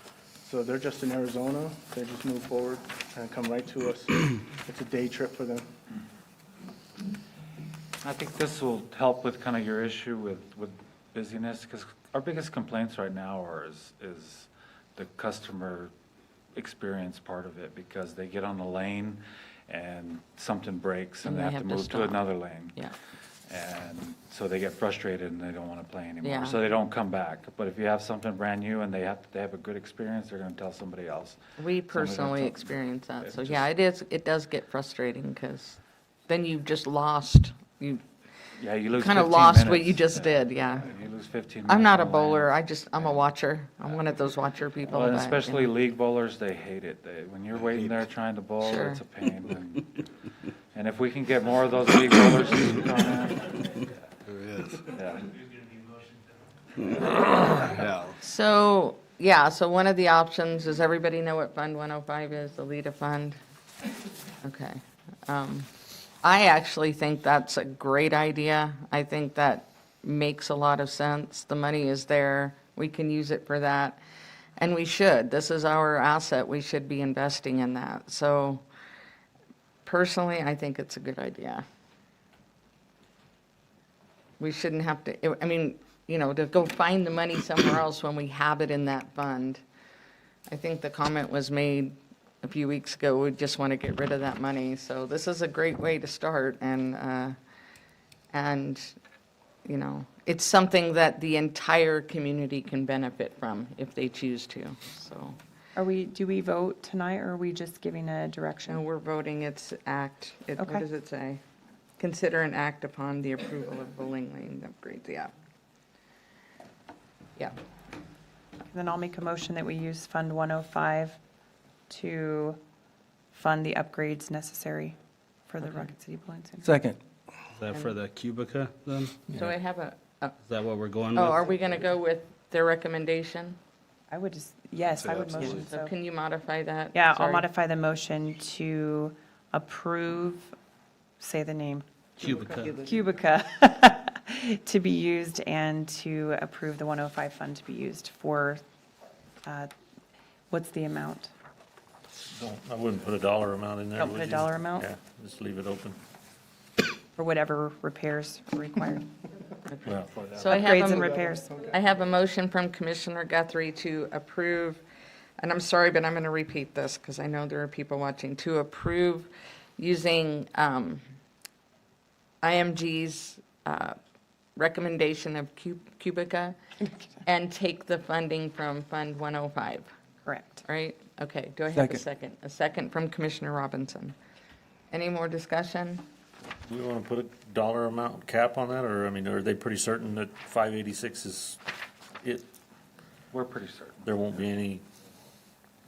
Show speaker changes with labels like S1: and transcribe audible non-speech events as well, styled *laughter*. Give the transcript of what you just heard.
S1: So they're just in Arizona, they just move forward and come right to us. It's a day trip for them.
S2: I think this will help with kind of your issue with, with busyness, because our biggest complaints right now are is, is the customer experience part of it, because they get on a lane and something breaks and they have to move to
S3: stop.
S2: another lane.
S3: Yeah,
S2: And so they get frustrated and they don't want to play
S3: Yeah.
S2: anymore, so they don't come back. But if you have something brand new and they have, they have a good experience, they're going to tell somebody else.
S3: we
S2: Somebody that's
S3: personally
S2: a-
S3: experience that,
S2: it
S3: so yeah, it is, it does get frustrating, because then you've just lost, you
S2: Yeah, you lose 15
S3: kind of
S2: minutes.
S3: lost what you just
S2: Yeah.
S3: did, yeah.
S2: You lose 15 minutes.
S3: I'm not a
S2: on the lane.
S3: bowler, I just, I'm a watcher, I'm one of those watcher people.
S2: Well, and
S3: that, you know.
S2: especially league bowlers, they hate it. They, when you're waiting there trying to bowl,
S3: Sure.
S2: it's a pain. And- And if we can get more of those league bowlers to come in,
S4: There is.
S2: yeah.
S4: Yeah.
S3: So, yeah, so one of the options, does everybody know what Fund 105 is, the LEDA fund? Okay. Um, I actually think that's a great idea. I think that makes a lot of sense. The money is there, we can use it for that, and we should. This is our asset, we should be investing in that. So personally, I think it's a good idea we shouldn't have to, I mean, you know, to go find the money somewhere else when we have it in that fund. I think the comment was made a few weeks ago, we just want to get rid of that money. So this is a great way to start and, uh, and, you know, it's something that the entire community can benefit from if they choose to, so.
S5: Are we, do we vote tonight, or are we just giving
S3: No,
S5: a direction?
S3: we're voting its act. It- What
S5: Okay.
S3: does it say? Consider an act upon the approval of bowling lane upgrades, yeah. Yeah.
S5: Then I'll make a motion that we use Fund 105 to fund the upgrades necessary for the Rocket City Bowling Center.
S6: Second.
S7: Is that for the Cubica then? Is
S3: So I have a, oh,
S7: that what we're going
S3: oh, are
S7: with?
S3: we going to go with their recommendation?
S5: I would just, yes, I would motion
S3: So
S5: so.
S3: can you modify that?
S5: Yeah, I'll
S3: Sorry.
S5: modify the motion to approve, say the name,
S7: Cubica.
S5: Cubica, *laughs* to be used and to approve the 105 fund to be used for, uh, what's the amount?
S8: Don't, I wouldn't put a dollar amount in there,
S5: Don't
S8: would
S5: put a
S8: you?
S5: dollar amount?
S8: Yeah, just leave it open.
S5: for whatever repairs
S3: *laughs*
S5: are required,
S3: So I have
S5: upgrades
S3: a
S5: and
S3: m-
S5: repairs.
S3: I have a motion from Commissioner Guthrie to approve, and I'm sorry, but I'm going to repeat this because I know there are people watching, to approve using um, IMG's uh, recommendation of Cu-
S5: *laughs*
S3: Cubica and take the funding from Fund 105,
S5: Correct.
S3: right? Okay, do I have
S6: Second.
S3: a second? A second from Commissioner Robinson. Any more discussion?
S8: Do we want to put a dollar amount cap on that, or, I mean, are they pretty certain that five eighty-six is it?
S2: We're pretty certain.
S8: There won't be any,